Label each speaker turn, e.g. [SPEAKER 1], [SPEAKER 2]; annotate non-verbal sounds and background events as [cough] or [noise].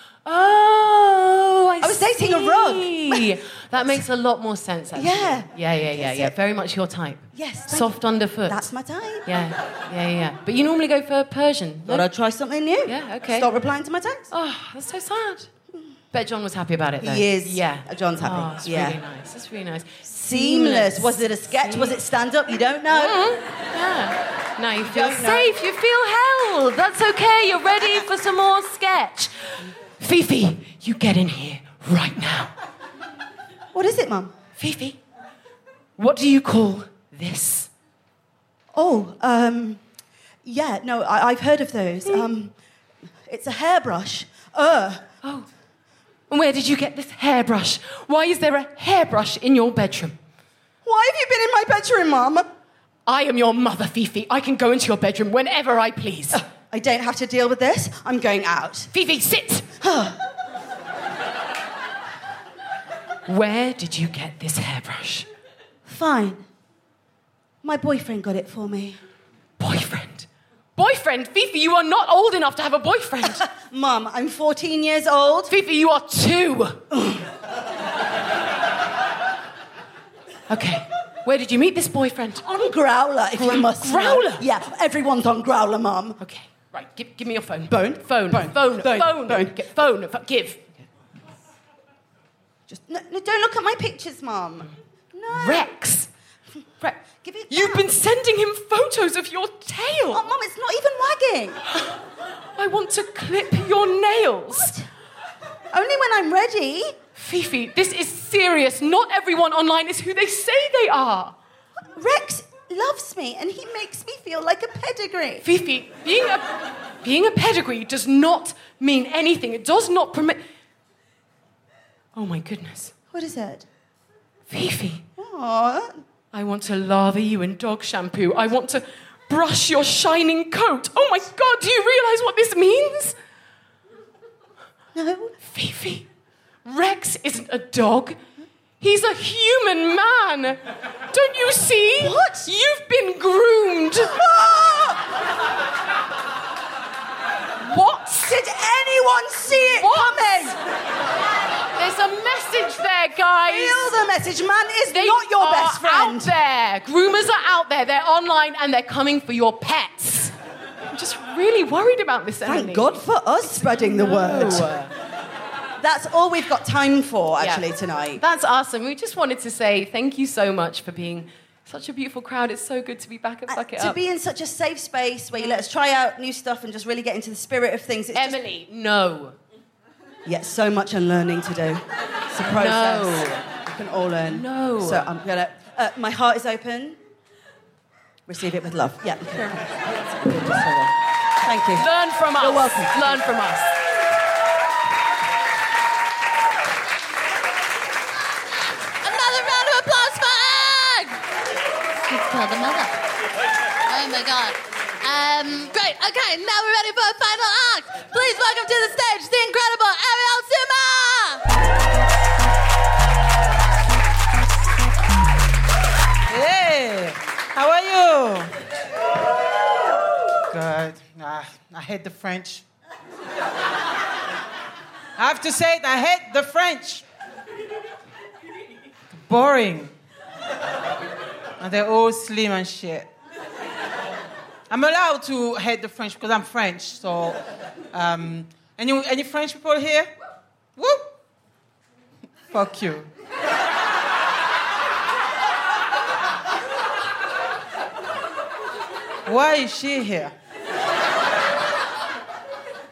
[SPEAKER 1] Oh, I,
[SPEAKER 2] I was dating a rug. [laughs]
[SPEAKER 1] that makes a lot more sense. Actually.
[SPEAKER 2] Yeah.
[SPEAKER 1] yeah, yeah, yeah, yeah. Very much your type.
[SPEAKER 2] Yes.
[SPEAKER 1] Soft
[SPEAKER 2] you.
[SPEAKER 1] underfoot.
[SPEAKER 2] That's my type.
[SPEAKER 1] Yeah, yeah, yeah. But you normally go for Persian. no?
[SPEAKER 2] I'd try something new.
[SPEAKER 1] Yeah, okay.
[SPEAKER 2] Stop replying to my texts.
[SPEAKER 1] Oh, that's so sad. Bet John was happy about it. Though.
[SPEAKER 2] He is.
[SPEAKER 1] Yeah,
[SPEAKER 2] John's happy.
[SPEAKER 1] Oh, it's
[SPEAKER 2] Yeah.
[SPEAKER 1] really nice. It's really nice.
[SPEAKER 2] Seamless. Was it a sketch? Was it stand up? You don't know. Mm-hmm.
[SPEAKER 1] Yeah. Now you feel
[SPEAKER 2] don't know.
[SPEAKER 1] safe. You feel held. That's okay. You're ready for some more sketch. Fifi, you get in here right now.
[SPEAKER 2] What is it, Mum?
[SPEAKER 1] Fifi, what do you call this?
[SPEAKER 2] Oh, um, yeah, no, I, I've heard of those. Um, it's a hairbrush. Uh,
[SPEAKER 1] Oh. And where did you get this hairbrush? Why is there a hairbrush in your bedroom?
[SPEAKER 2] why have you been in my bedroom, Mum?
[SPEAKER 1] I am your mother, Fifi. I can go into your bedroom whenever I please.
[SPEAKER 2] I don't have to deal with this. I'm going out.
[SPEAKER 1] Fifi, sit! Where did you get this hairbrush?
[SPEAKER 2] Fine. My boyfriend got it for me.
[SPEAKER 1] Boyfriend. Boyfriend? Fifi, you are not old enough to have a boyfriend. [laughs]
[SPEAKER 2] Mum, I'm 14 years old.
[SPEAKER 1] Fifi, you are two. [laughs] okay. Where did you meet this boyfriend?
[SPEAKER 2] On Growler, if you must know.
[SPEAKER 1] Growler?
[SPEAKER 2] Yeah, everyone's on Growler, Mum.
[SPEAKER 1] Okay. Right. Give, give me your phone.
[SPEAKER 2] Phone?
[SPEAKER 1] Phone.
[SPEAKER 2] Phone.
[SPEAKER 1] Phone.
[SPEAKER 2] Phone.
[SPEAKER 1] Phone.
[SPEAKER 2] Phone.
[SPEAKER 1] Get phone. Give.
[SPEAKER 2] Just no, no, don't look at my pictures, Mum. No.
[SPEAKER 1] Rex. Rex.
[SPEAKER 2] Give it
[SPEAKER 1] You've
[SPEAKER 2] back.
[SPEAKER 1] been sending him photos of your tail.
[SPEAKER 2] Oh, Mum, it's not even wagging. [laughs]
[SPEAKER 1] I want to clip your nails.
[SPEAKER 2] Only when I'm ready.
[SPEAKER 1] Fifi, this is serious. Not everyone online is who they say they are.
[SPEAKER 2] Rex loves me and he makes me feel like a pedigree.
[SPEAKER 1] Fifi, being a, being a pedigree does not mean anything. It does not permit. Oh my goodness.
[SPEAKER 2] What is it?
[SPEAKER 1] Fifi,
[SPEAKER 2] Aww.
[SPEAKER 1] I want to lather you in dog shampoo. I want to brush your shining coat. Oh my god, do you realize what this means?
[SPEAKER 2] No.
[SPEAKER 1] Fifi, Rex isn't a dog. He's a human man. Don't you see?
[SPEAKER 2] What?
[SPEAKER 1] You've been groomed. [laughs] what?
[SPEAKER 2] Did anyone see it
[SPEAKER 1] What?
[SPEAKER 2] coming?
[SPEAKER 1] There's a message there, guys.
[SPEAKER 2] Feel the message. Man is
[SPEAKER 1] They
[SPEAKER 2] not your best friend.
[SPEAKER 1] out there. Groomers are out there. They're online and they're coming for your pets. I'm just really worried about this, Emily.
[SPEAKER 2] Thank God for us spreading the word. That's all we've got time for,
[SPEAKER 1] Yeah.
[SPEAKER 2] actually, tonight.
[SPEAKER 1] That's awesome. We just wanted to say thank you so much for being such a beautiful crowd. It's so good to be back at
[SPEAKER 2] Uh,
[SPEAKER 1] It
[SPEAKER 2] to
[SPEAKER 1] Up.
[SPEAKER 2] be in such a safe space where you let us try out new stuff and just really get into the spirit of things. It's just,
[SPEAKER 1] Emily, no.
[SPEAKER 2] yet so much unlearning to do. It's a process.
[SPEAKER 1] No.
[SPEAKER 2] We can all learn.
[SPEAKER 1] No.
[SPEAKER 2] So I'm gonna. Uh, my heart is open. Receive it with love. Yeah. okay. Just Thank you.
[SPEAKER 1] Learn from us.
[SPEAKER 2] You're welcome.
[SPEAKER 1] Learn from us.
[SPEAKER 3] Let's mother. Oh my god. Um, great. Okay, now we're ready for a final act. Please welcome to the stage the incredible Arielle Souma!
[SPEAKER 4] Hey, how are you? Good. Ah, I hate the French. I have to say it, I hate the French. Boring. And they're all slim and shit. I'm allowed to hate the French because I'm French, so. Um, any, any French people here? Whoop! Fuck you. Why is she here?